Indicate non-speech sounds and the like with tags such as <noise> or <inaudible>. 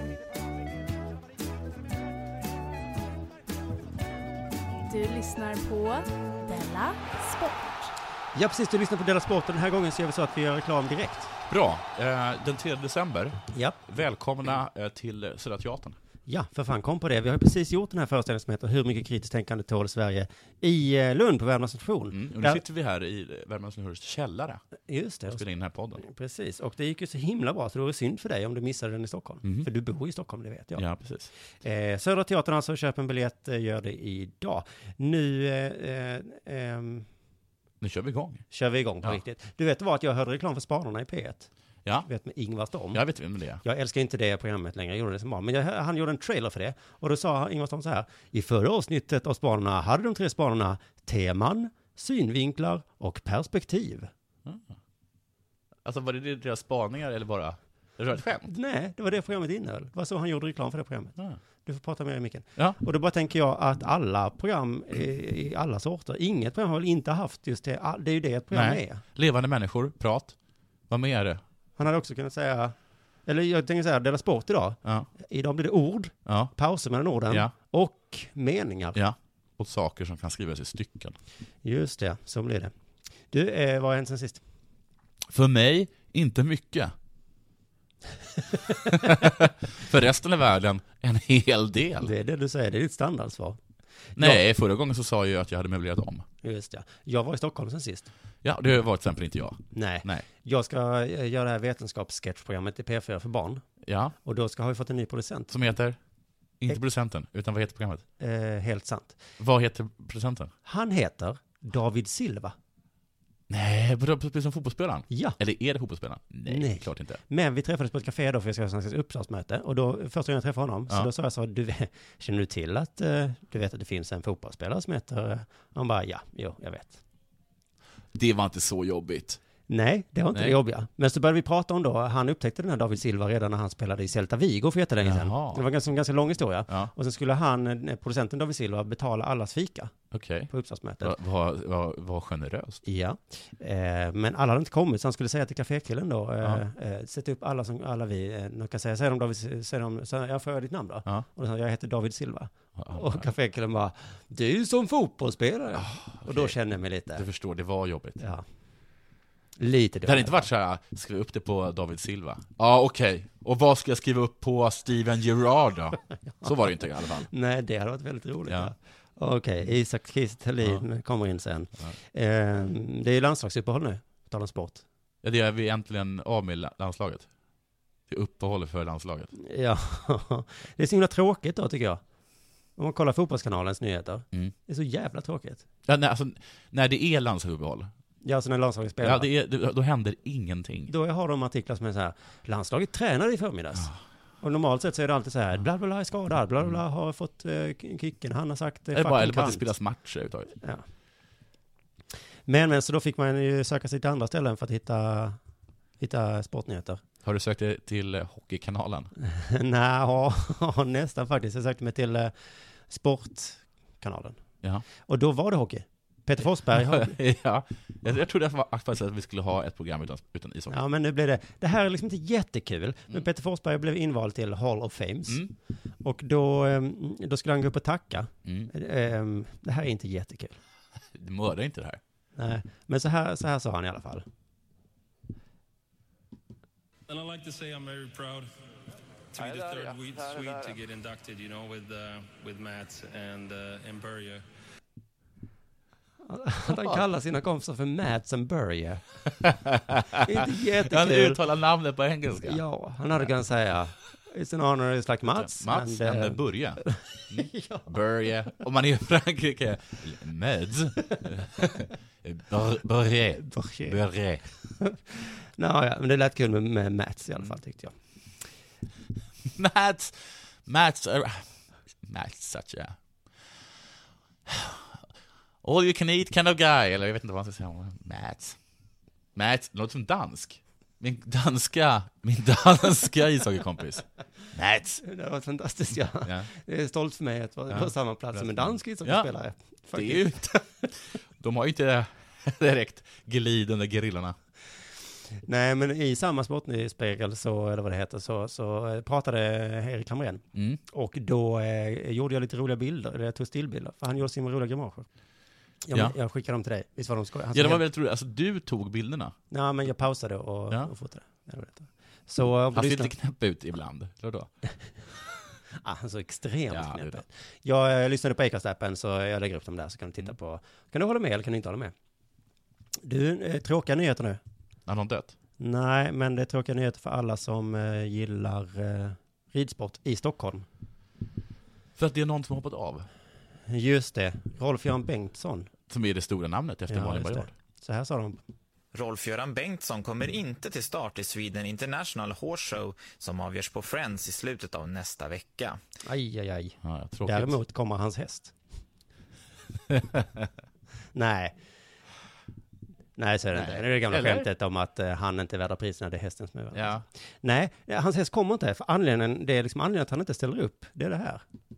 Du lyssnar på Della Sport. Ja precis, du lyssnar på Della Sport och den här gången så gör vi så att vi gör reklam direkt. Bra. Eh, Den 3 december, Ja. välkomna eh, till Södra Teatern. Ja, för fan kom på det. Vi har ju precis gjort den här föreställningen som heter Hur mycket kritiskt tänkande tål Sverige? I eh, Lund på Värmlands station. Mm. Och nu Där- sitter vi här i Värmlands Nyhörs källare Just och det. spelar in den här podden. Precis, och det gick ju så himla bra så det vore synd för dig om du missade den i Stockholm. För du bor i Stockholm, det vet jag. Mhm. Ja, precis. Eh, Södra Teatern alltså, köp en biljett, eh, gör det idag. Nu eh, eh, ehm, Nu kör vi igång. kör vi igång på Ja. riktigt. Du vet vad, att jag hörde reklam för Spanarna i P1. Ja, Du vet med Ingvar Storm. jag vet vem det är. Jag älskar inte det programmet längre, jag gjorde det som barn. Men jag, han gjorde en trailer för det. Och då sa Ingvar Storm så här. I förra avsnittet av Spanarna hade de tre spanarna teman, synvinklar och perspektiv. Alltså var det deras spaningar eller bara? Det var ett skämt. Nej, det var det programmet innehöll. Det var så han gjorde reklam för det programmet. Ja. Du får prata mer i micken. Ja. Och då bara tänker jag att alla program eh, i alla sorter, inget program har väl inte haft just det, all- det är ju det ett program Nej. är. Levande människor, prat. Vad mer är det? Han hade också kunnat säga, eller jag tänker säga, Dela Sport idag. Ja, Idag blir det ord, ja, pauser mellan orden ja. och meningar. ja. Och saker som kan skrivas i stycken. Just det, så blir det. Du, eh, vad har hänt sen sist? För mig, inte <laughs> mycket. För resten av världen, en hel del. Det är det du säger, det är ditt standardsvar. Nej, förra gången så sa jag ju att jag hade möblerat om. Just det. Jag var i Stockholm sen sist. Ja, det var till exempel inte jag. Nej. Nej. Jag ska eh, göra det här vetenskapssketchprogrammet i P4 för barn. Ja, Och då ska, har vi fått en ny producent. som heter? Inte producenten, utan vad heter programmet? Eh, helt sant. Vad heter producenten? Han heter David Silva. Nej, vadå, precis som fotbollsspelaren. Ja. Eller är det fotbollsspelaren? Nej, Nej. klart inte. Men vi träffades på ett café då för jag ska ha ett uppslagsmöte. Och då, första gången jag träffade honom, så Ja. då sa jag så, du, vet- känner du till att, eh, du vet att det finns en fotbollsspelare som heter, eh?" han bara, ja, jo, jag vet. Det var inte så jobbigt. Nej, det var inte Nej. det jobbiga. Men så började vi prata om då, han upptäckte den här David Silva redan när han spelade i Celta Vigo för jättelänge sedan. Jaha. Det var en ganska, en ganska lång historia. Ja, Och sen skulle han, eh, producenten David Silva, betala allas fika okej. på uppsatsmötet. Vad Vad vad- vad generöst. Ja, eh, men alla hade inte kommit så han skulle säga till kafékillen då, eh, eh, sätt upp alla som, alla vi, eh, de kan säga, säg om David, säg om, så jag får höra ditt namn då? Ja. Och då sa han, jag heter David Silva. Ja, och kafékillen bara, du är ju som fotbollsspelare. Och då okej. kände jag mig Du lite, förstår, det var jobbigt. ja, lite Det hade inte varit så här, skriv upp det på David Silva. Ja, okej. Och vad ska jag skriva upp på Steven Gerrard <laughs> då? Så var det inte i alla fall. Nej, det hade varit väldigt roligt. Ja. Mm. Ja. Okej, Isak Kiese Thelin kommer in sen. Eh, det är ju landslagsuppehåll nu, på tal om sport. Ja, det är vi äntligen av med la- landslaget. Det är uppehållet för landslaget. Ja, <laughs> det är så himla tråkigt då tycker jag. Om man kollar Fotbollskanalens nyheter. Mm. Det är så jävla tråkigt. Ja, nej, alltså, när det är landslagsuppehåll, Ja, alltså när landslaget spelar. ja, det är, då då händer ingenting. Då har de artiklar som är så här, landslaget tränade i förmiddags. Ah. Och normalt sett så är det alltid så här, bla bla bla är skadad, bla bla bla har fått eh, kicken, han har sagt eh, Eller bara, eller bara att kant. Mm. det spelas matcher överhuvudtaget. Ja. Men, men så då fick man ju söka sig till andra ställen för att hitta, hitta sportnyheter. <laughs> Har du sökt dig till eh, Hockeykanalen? Nej, ja, <laughs> nästan faktiskt. Jag sökte mig till eh, Sportkanalen. Ja. Och då var det hockey. Peter Forsberg <laughs> har... <laughs> ja. Jag, jag trodde att det var- faktiskt att vi skulle ha ett program utan, utan ishockey. Ja, men nu blev det... Det här är liksom inte jättekul, men Peter Forsberg blev invald till Hall of Fames. Mm. Och då, ehm, då skulle han gå upp och tacka. Mm. Ehm, Det här är inte jättekul. Du mördar inte det här. Nej, men så här, så här sa han i alla fall. And I'd like to say I'm very proud to be the third we- Swede to get inducted, you know, with uh, with Matt and uh, and Börje. Att han kallar sina kompisar för Mats and Börje. <laughs> inte Han jättekul. uttalar namnet på engelska. Ja, han hade kunnat säga It's an honor, it's like Mats. Mats and, and ehm, Börje. <laughs> Mm. Börje. Om man är i Frankrike, Meds. <laughs> Bör- Börje. Börje. Börje. Nå, ja, men det lät kul med, med Mats i alla fall tyckte jag. Mats, Mats, are- Mats such a all you can eat kind of guy, eller jag vet inte vad man ska säga. Mats. Mats, låter som dansk. Min danska, min <laughs> danska ishockeykompis. Nät! Det var fantastiskt. Ja. Ja. Det är stolt för mig att vara på samma plats som en dansk ishockeyspelare. Det Faktiskt. är ju inte... De har ju inte direkt gliden under gerillarna. Nej, men i samma Sportnyspegel, så, eller vad det heter, så, så eh, pratade Erik Hamrén. Mm. Och då eh, gjorde jag lite roliga bilder, eller jag tog stillbilder, för han gjorde sina roliga grimaser. Jag, Ja. jag skickade dem till dig, visst var de skoj? Han Ja, det sa, var väldigt roligt. Alltså, du tog bilderna. Nej, men jag pausade och, Ja. och fotade. Det var det. Så, Han ser lyssna- lite knäpp ut ibland. Eller då? ah, han såg extremt Ja, det knäpp är ut. Jag, eh, lyssnade på Acast-appen, så jag lägger upp dem där, så kan du Mm. titta på. Kan du hålla med eller kan du inte hålla med? Du, eh, tråkiga nyheter nu. Har någon dött? Nej, men det är tråkiga nyheter för alla som eh, gillar eh, ridsport i Stockholm. För att det är någon som har hoppat av. Just det, Rolf-Göran Bengtsson. Som är det stora namnet efter Malin just det. Baryard. Så här sa de. Rolf-Göran Bengtsson kommer inte till start i Sweden International Horse Show som avgörs på Friends i slutet av nästa vecka. Aj, aj, aj. Ja, ja, tråkigt. Däremot kommer hans häst. <laughs> Nej. Nej, så är det Nej. inte. Det är det gamla Eller? skämtet om att eh, han inte är värd priserna, det är hästen som är värd. Ja. Nej, eh, hans häst kommer inte. För anledningen, det är liksom anledningen att han inte ställer upp, det är det här.